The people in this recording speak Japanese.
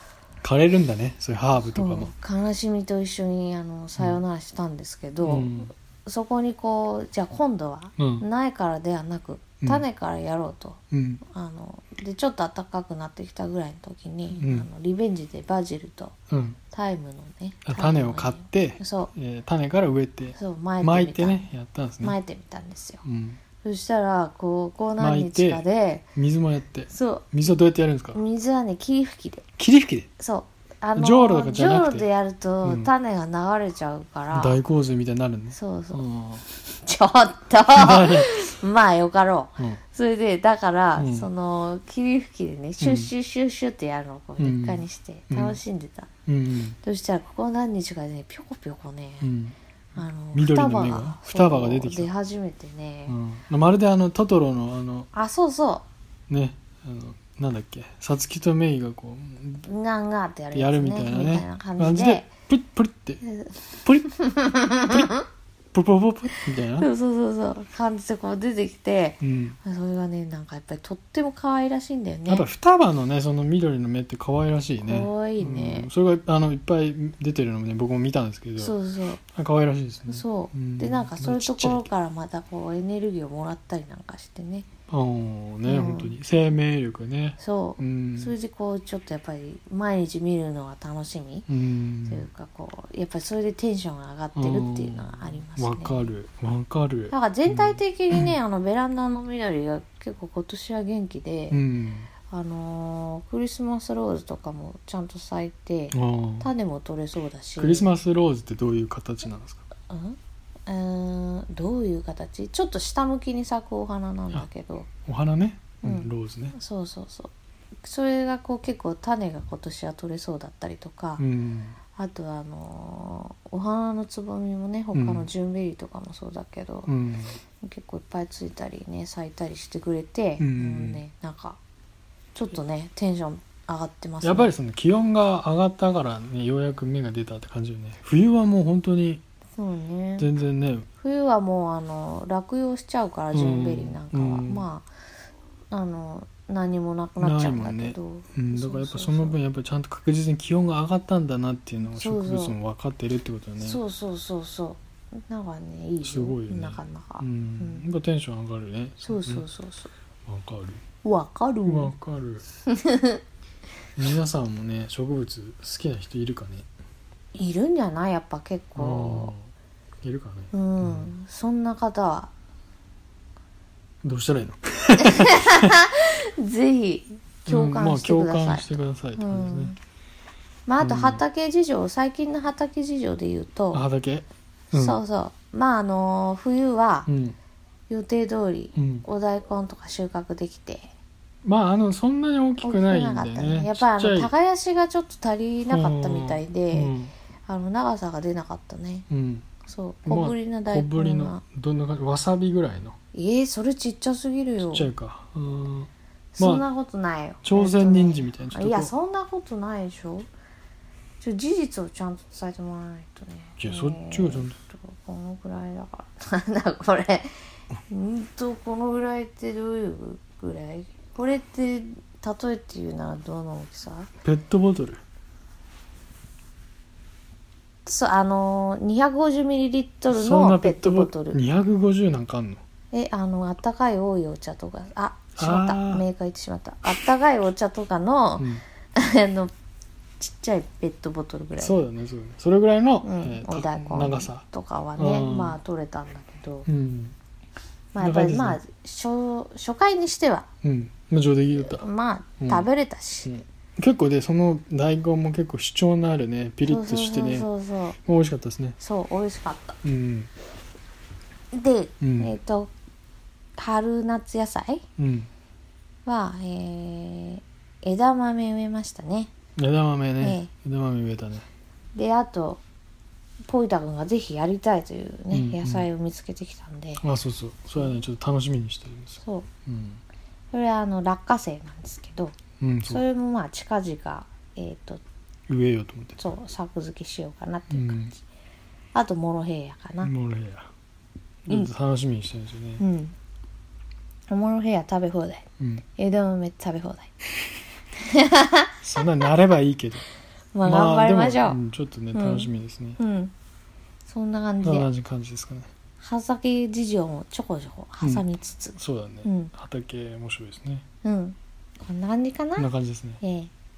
枯れるんだねそういうハーブう、とかもそう悲しみと一緒にあのさよならしたんですけど、うんそこにこうじゃあ今度はうん苗からではなくうん種からやろうと、うんあのでちょっと暖かくなってきたぐらいの時に、うんあのリベンジでバジルとうんタイムのねあ種を買ってそえー種から植えてうそう巻いて巻みたいてねやったんです巻ねいてみたんですようんそしたらこうこう何日かで水もやってそ水をどうやってやるんですかう水はね霧吹きで霧吹きでそうあのじょうろとかじゃなくてじょうろでやると、うん種が流れちゃうから大洪水みたいになるんですそうそうう、んちょっ と まあよかろううんそれでだから、うんその霧吹きでねシュッシュッシュッシュッってやるのをこう日課にしてうん楽しんでた、うんそしたらここ何日かでねぴょこぴょこね、うんあの緑の双葉芽がが双葉が出てきたそう出始めてね、うんまるであのトトロのあのあそうそねあのなんだっけさつきとメイがこうなんがーってやるうややつるみたいなみねたいな感感じじででプリップリってプリップリッポポポポみたいそなうそうそうそう感じでこう出てきてうんそれがねなんかやっぱりとっても可愛らしいんだよねやっぱ双葉のねその緑の芽って可愛らしいね可愛いねうんそれがあのいっぱい出てるのもね僕も見たんですけどそうそう可愛らしいですねそう、んでなんかそういうところちっちからまたこうエネルギーをもらったりなんかしてねゃいうんね、うん本当に生命力ねそう、うんそれでこうちょっとやっぱり毎日見るのが楽しみうというんかこうやっぱりそれでテンションが上がってるっていうのがありますねわかるわかるなんか全体的にね、あのベランダの緑が結構今年は元気で、うんあのークリスマスローズとかもちゃんと咲いてあー種も取れそうだしクリスマスローズってどういう形なんですかうんうーんどういう形ちょっと下向きに咲くお花なんだけどお花ね、う、うんんローズねそうそうそうそれがこう結構種が今年は取れそうだったりとか、うんあとはあのーお花のつぼみもね他のジュンベリーとかもそうだけど、うん結構いっぱいついたりね咲いたりしてくれて、うんもねなんかちょっとねテンション上がってますねやっぱりその気温が上がったからねようやく芽が出たって感じよね冬はもう本当にそうね全然ね冬はもうあの落葉しちゃうからうんジュンベリーなんかは、うんまああの何もなくなっちゃうんだけど、うん、だからやっぱその分やっぱちゃんと確実に気温が上がったんだなっていうのを植物も分かってるってことだねそうそうそうそうなんかねいいよすごいよねなかなか、んうやっぱテンション上がるねそうそうねそうそうわかるわかるわかる皆さんもね植物好きな人いるかねいるんじゃないやっぱ結あ構ーいるかねうん、そんな方はどうしたらいいのぜひ共感してうんくまあ、共ださ感いし。てくださいってう感じですねん、まああとうん畑事情、最近の畑事情で言うとあ、畑うんそうそうまああのー冬はうん予定通りうんお大根とか収穫できて、まああのそんなに大き大きくくないなんかっでたねねやっぱりあのちっちゃい耕しがちょっと足りなかったみたいで、うんあの長さが出なかったねうんそうまあ小ぶりな大小根が、ぶりのどんな感じわさびぐらいのえー、それちっちゃすぎるよちっちゃいかうんそんなことないよ朝鮮人参みたいなちょっとこういやそんなことないでしょちょ事実をちゃんと伝えてもらわないとねいやそっちがちゃんとえーとこのぐらいだからなんだこれうんとこのぐらいってどういうぐらいこれって例えっていうならどの大きさペットボトルそうあのー 250ml そんなのペペッットトボボトトルル250なんかあんのえあのあったかい多いお茶とかあしまったあーメーカー行ってしまったあったかいお茶とかの,、うん あのちっちゃいペットボトルぐらいそうだねそうだねそれぐらいのうんえーお大根長さとかはね、うんまあ取れたんだけど、うんまあやっぱりそんまなあ感初初回にしてはうんまあ上出来だったまうんあ食べれたし、うん結構でその大根も結構主張のあるねピリッとしてねそうそうそう美味しかったですねそうそう美味しかったうんで、うんえっ、と春夏野菜うんは、えー枝豆植えましたね枝豆ね、枝豆植えたねであとポイタ君がぜひやりたいというね、うんうん野菜を見つけてきたんであそうそうそれはねちょっと楽しみにしてるんですよそううん、それはあの落花生なんですけどうん、そそうれもまあ近々、えー、と植えようと思ってそう作付けしようかなってういうか、んあとモロヘイヤかなもう俺やうん楽しみにしてるんですよねうん、モロヘイヤ食べ放題うん枝豆食べ放題そんなになればいいけどまあ頑張りましょう、でもんちょっとねうん楽しみですね、うんそんな感じで同じ感じですかね畑事情もちょこちょこ挟みつつそうだね、うん畑面白いですねうん、こんな感じかな、こんな感じですねええ